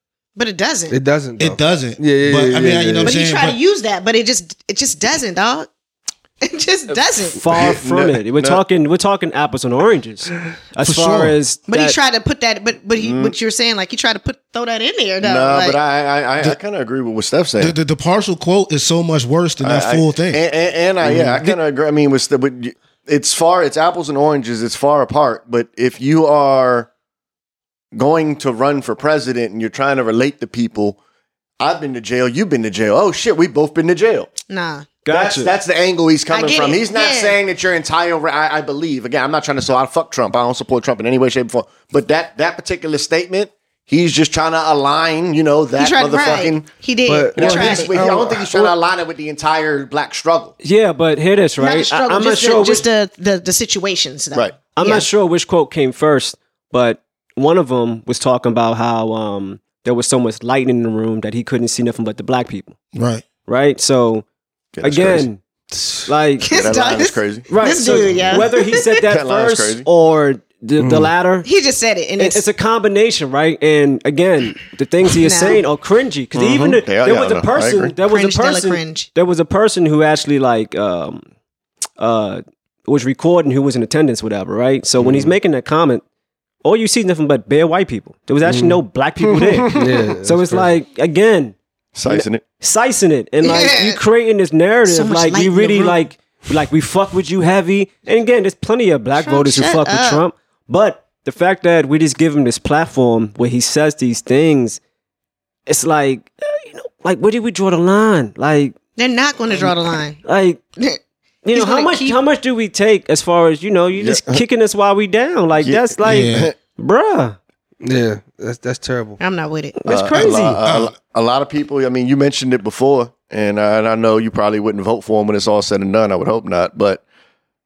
but it doesn't. It doesn't. It though. doesn't. Yeah, yeah, But yeah, I mean, yeah, you know yeah. what but I'm you saying. try But- to use that, but it just it just doesn't, dog. It just doesn't. Far Yeah, from no, it. We're no. talking. We're talking apples and oranges. As For far sure. as But he that- tried to put that. But but he, what you're saying, like he tried to put throw that in there. Though, Nah, like, but I I, I, I kind of agree with what Steph said. The, the, the partial quote is so much worse than that I- full thing. Mm-hmm. And, and, and I, yeah, I kind of agree. I mean, with, the- with y- it's far, it's apples and oranges. It's far apart. But if you are going to run for president and you're trying to relate to people, I've been to jail. You've been to jail. Oh shit, we've both been to jail. nah. gotcha. That's that's the angle he's coming I get from. it. He's not Yeah. saying that your entire. ra- I, I believe again. I'm not trying to. So I fuck Trump. I don't support Trump in any way, shape, or form. But that that particular statement, he's just trying to align. You know He that tried to motherfucking. right. He did. But- he Well, Well, tried he's- it. I don't think he's trying Oh. to align it with the entire black struggle. yeah, but hear this Not right. the struggle, I, am just not the, sure. which- just the, the the situations. Though. Right. I'm Yeah. not sure which quote came first, but one of them was talking about how um, there was so much lightning in the room that he couldn't see nothing but the black people, right. right? So that's again, like This That line dog- is crazy. right, This so dude, yeah. whether he said that That line's first crazy. Mm. or the, the latter, He just said it, and it- it's, it's a combination, right? And again, the things he is No. saying are cringy because even the, Yeah, there Mm-hmm. yeah, was no, a I agree. person, there was Cringe a de la person, cringe. there was a person who actually like um, uh, was recording who was in attendance, whatever, right? So Mm-hmm. when he's making that comment, all you see is nothing but bare white people. There was actually Mm-hmm. no black people there. Yeah, so it's that's crazy. like again, Sizing it. sicing it and like Yeah. you creating this narrative, So much like light we in the really room. like like we fuck with you heavy. And again, there's plenty of black Trump, voters who shut fuck with up. Trump, but the fact that we just give him this platform where he says these things, it's like eh, you know, like where do we draw the line? Like they're not going to draw the line. like you He's know how gonna much keep- how much do we take as far as you know you just kicking us while we down? Like Yeah. that's like Yeah. bruh, Yeah, that's that's terrible. I'm not with it. it's Uh, crazy. A, lo- a lo- a lot of people. I mean, you mentioned it before, and I, and I know you probably wouldn't vote for him when it's all said and done. I would hope not, but